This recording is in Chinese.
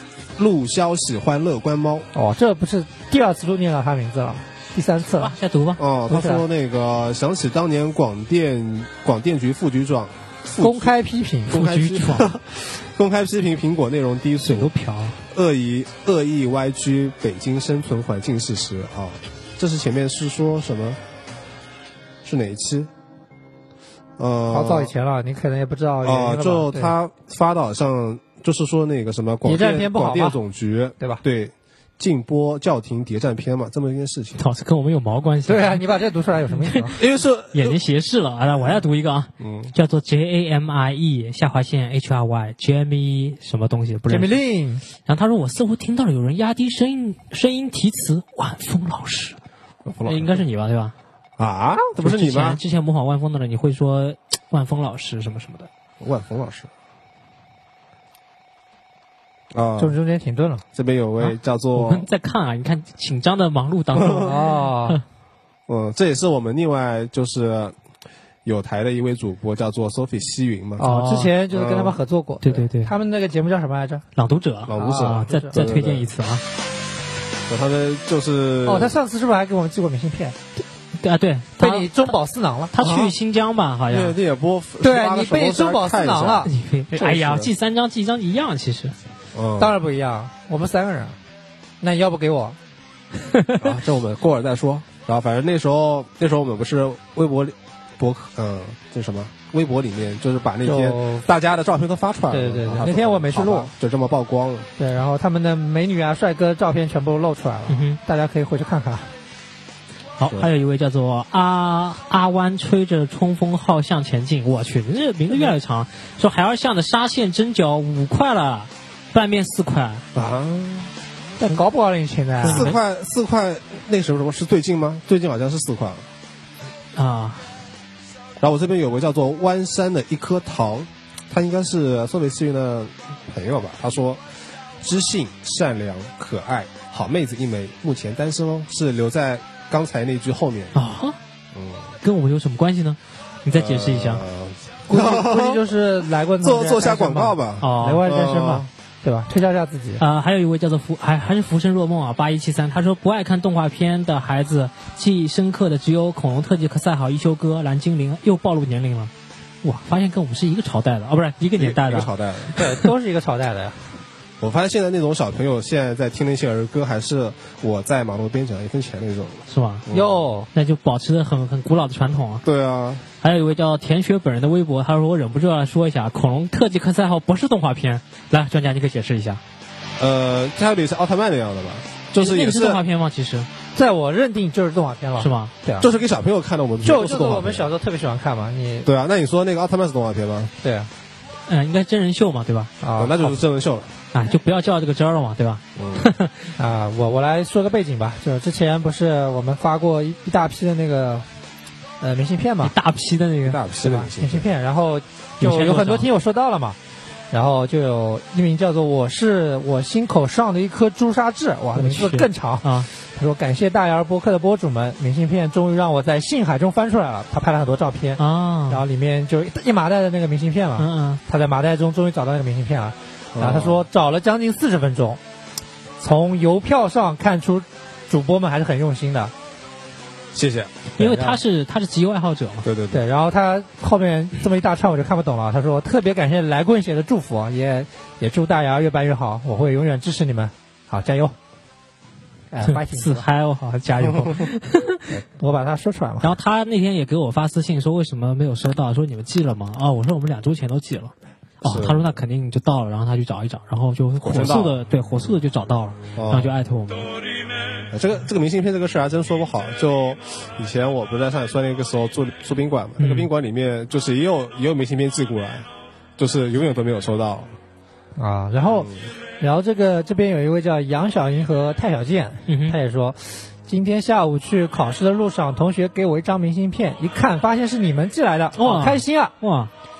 陆骁喜欢乐观猫。哦，这不是第二次录念到他名字了，第三次了啊，。再读吧。哦，他说那个想起当年广电广电局副局长 副公开批评，公开局批评长公开批评苹果内容低嘴都俗、瓢了。恶意恶意歪曲北京生存环境事实啊、这是前面是说什么？是哪一期？呃，好早以前了，你可能也不知道原因哦、了吧就对他发的好像就是说那个什么广谍战片电不好吧广电总局对吧对，禁播叫停谍战片嘛，这么一件事情。 老师跟我们有毛关系？对啊，，你把这读出来有什么意思吗？因为是眼睛斜视了啊！那我再读一个啊，嗯叫做 J A M I E 下划线 H R Y Jamie E 什么东西不 j 认 a 识 m i。l E 然后他说我似乎听到了有人压低声音声音提词，晚风老师，那应该是你吧，对吧？啊，这不是你之前吗？之前模仿万峰的人，你会说万峰老师什么什么的。万峰老师。啊、政治中间停顿了。这边有啊位叫我 做、们在看啊，你看紧张的忙碌当中，啊哦，嗯，这也是我们另外就是有台的一位主播叫做 Sophie 西云嘛，哦，之前就是跟他们合作过。对对对他们那个节目叫什么来着？朗读者，朗读者啊，再朗读者再推荐一次啊！他们就是哦，他上次是不是还给我们寄过明信片？对啊，对，呃他被你中饱私囊了。他去新疆吧，好像聂。聂波哎对你被中饱私囊了，，哎呀，就是寄三张寄一张一样，其实嗯，当然不一样，我们三个人。那你要不给我？然、 啊、这我们过会儿再说。然后反正那时候那时候我们不是微博里博客嗯这什么微博里面就是把那就天大家的照片都发出来了，对对对然后那天我没去录好吧就这么曝光了。对，然后他们的美女啊、帅哥照片全部露出来了，嗯哼大家可以回去看看。好，还有一位叫做阿阿湾吹着冲锋号向前进，我去，这名字越来越长。说海二巷的沙县蒸饺五块了，拌面四块，啊，但搞不搞你啊现在？ 四块四块，那时候什么是最近吗？最近好像是四块。啊，然后我这边有个叫做湾山的一颗糖，他应该是苏北西云的朋友吧？他说，知性、善良、可爱，好妹子一枚，目前单身哦，是留在刚才那句后面。啊，嗯，呃跟我们有什么关系呢？你再解释一下。估 计估计就是来过做做下广告吧，吧。来哦，过单身嘛，对吧？推销一下自己。 啊，还有一位叫做浮，还还是浮生若梦啊，八一七三，他说不爱看动画片的孩子，记忆深刻的只有恐龙特技克赛号、一休哥、蓝精灵，又暴露年龄了。哇，发现跟我们是一个朝代的，哦，不是一个一年代一的个。朝代的，对，都是一个朝代的呀。我发现现在那种小朋友现在在听那些儿歌，还是我在马路边捡了一分钱那种。是吧？嗯哟，那就保持着很很古老的传统啊。对啊，还有一位叫田雪本人的微博，他说我忍不住要说一下，恐龙特技克赛号不是动画片。来，专家你可以解释一下，呃，它有点像奥特曼那样的吧，就是那也个是动画片吗？其实在我认定就是动画片了，是？吗？对啊，就是给小朋友看的，我们就都就是是动画我们片小时候特别喜欢看嘛，你对啊，那你说那个奥特曼是动画片吗？对啊嗯、应该真人秀嘛，对吧？啊啊，那就是真人秀了。嗯啊，就不要叫这个真儿了嘛，对吧？啊，我我来说个背景吧，就是之前不是我们发过一一大批的那个呃明信片一嘛，大批的那一个，大批对的吧明？星明信片，然后就有有很多钱听友收到了嘛，然后就有一名叫做我是我心口上的一颗朱砂痣，哇，我名字去更长。啊，他说感谢大姚播客的播主们，明信片终于让我在信海中翻出来了。他拍了很多照片，啊，然后里面就一一麻袋的那个明信片嘛，嗯他在麻袋中终于找到那个明信片了。啊然后他说找了将近四十分钟，从邮票上看出主播们还是很用心的。谢谢。因为他是他是集邮爱好者嘛。对对对，对，然后他后面这么一大串我就看不懂了。他说特别感谢来棍写的祝福啊，也也祝大牙越办越好，我会永远支持你们，好加油！哎，发信息自吧，嗨哦，好加油！我把它说出来嘛。 然后他那天也给我发私信说为什么没有收到，说你们寄了吗？啊，我说我们两周前都寄了。哦是，他说那肯定就到了，然后他去找一找，然后就火速的对火速的就找到了，哦然后就艾特我们。这个这个明信片这个事儿还真说不好。就以前我不是在上海算那个时候住住宾馆嘛，嗯那个宾馆里面就是也有也有明信片寄过来，就是永远都没有收到。啊，然嗯后，然后这个这边有一位叫杨小银和蔡小健，嗯哼他也说，今天下午去考试的路上，同学给我一张明信片，一看发现是你们寄来的，好哇开心啊！哇